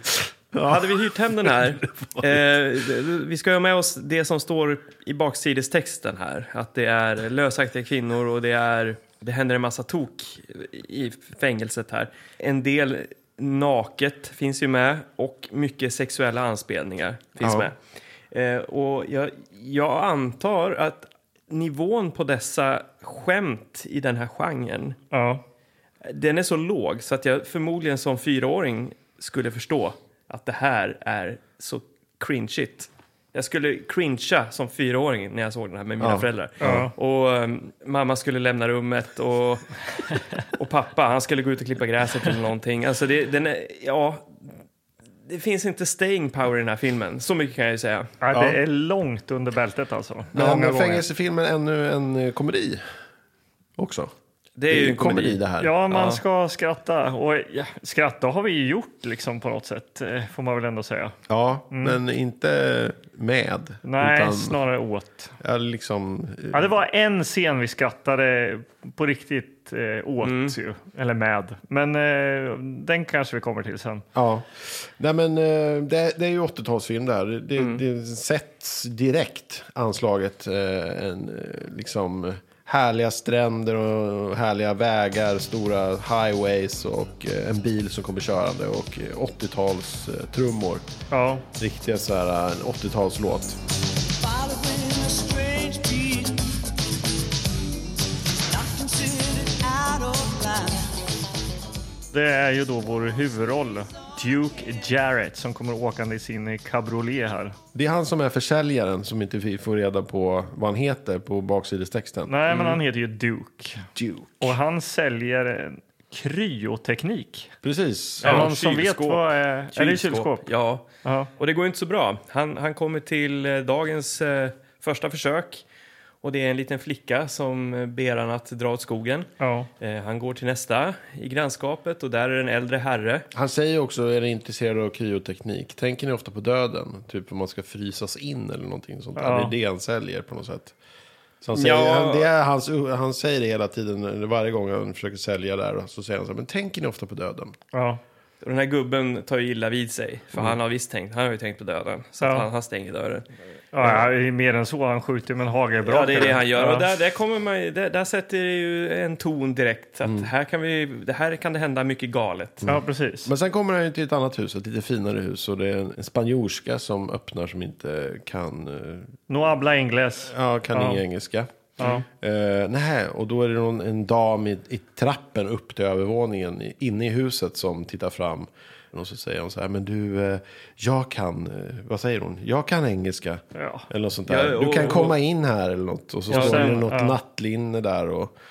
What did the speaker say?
år. hade vi hyrt hem den här, eh, vi ska ha med oss det som står i baksidestexten här. Att det är lösaktiga kvinnor och det, är, det händer en massa tok i fängelset här. En del naket finns ju med och mycket sexuella anspelningar finns Ja. med. Eh, och jag, jag antar att nivån på dessa skämt i den här genren Ja. den är så låg så att jag förmodligen som fyraåring skulle förstå att det här är så cringeigt. Jag skulle cringea som fyraåring när jag såg den här med mina Ja. föräldrar. Ja. Och ehm, mamma skulle lämna rummet och, och pappa han skulle gå ut och klippa gräset eller någonting. Alltså det, den är, ja, det finns inte staying power i den här filmen. Så mycket kan jag ju säga. Ja, det är långt under bältet alltså. Men Många gånger. fängelsefilmen är ännu en eh, komedi också. Det är ju en komedi det här. Ja, man ska skratta. Och ja, skratta har vi ju gjort liksom på något sätt, eh, får man väl ändå säga. Ja, men inte med. Mm. Nej, utan snarare åt. ja, liksom, eh, Ja, det var en scen vi skrattade på riktigt eh, åt Mm. ju, eller med. Men eh, den kanske vi kommer till sen. Ja. Nej, men, eh, det, det är ju 80-talsfilm där. Det, det sätts direkt anslaget. eh, En, eh, liksom, härliga stränder och härliga vägar, stora highways och eh, en bil som kommer körande och eh, 80-talstrummor. Ja, Riktiga så här, eh, en 80-talslåt. Following a strange beat, not considered out of line. det är ju då vår huvudroll, Duke Jarrett, som kommer åkande i sin cabriolet här. Det är han som är försäljaren som inte vi får reda på vad han heter på baksidestexten. Nej, Mm. men han heter ju Duke. Duke. Och han säljer en kryoteknik. Precis. Är det Ja, någon som vet kylskåp. vad är... Kylskåp. Är det kylskåp? Ja. Ja. Och det går ju inte så bra. Han, han kommer till eh, dagens eh, första försök Och det är en liten flicka som eh, ber han att dra åt skogen. Ja. Eh, han går till nästa i grannskapet och där är en äldre herre. Han säger ju också, är ni intresserade av kryoteknik? Tänker ni ofta på döden? Typ om man ska frysas in eller någonting sånt. Ja. Ja. Det är det han säljer på något sätt. Så han, säger, Ja. han, det är hans, han säger det hela tiden, varje gång han försöker sälja där. Så säger han så här, men tänker ni ofta på döden? Ja. Och den här gubben tar ju illa vid sig, för han har visst tänkt, han har ju tänkt på döden. Så Mm. Ja. att han, han stänger dörren. Ja, ja, mer än så. Han skjuter med en hagelbrak. Ja, det är det han gör. Ja. Och där, där, kommer man, ju- där, där sätter det ju en ton direkt. Att Mm. här, kan vi, det här kan det hända mycket galet. Ja, precis. Men sen kommer han ju till ett annat hus, ett lite finare hus. Och det är en spanjorska som öppnar som inte kan, eh, No habla ingles. ja, kan Ja. ingen engelska. Ja. Uh, nej, och då är det någon, en dam i, i trappen upp till övervåningen i- inne i huset som tittar fram. Och så säger hon så här, men du, eh, jag kan, eh, vad säger hon? Jag kan engelska. Ja. Eller något sånt där. Ja, du och- kan och- komma in här eller något. Och så Ja, står det sen- något ja. nattlinne där. Och,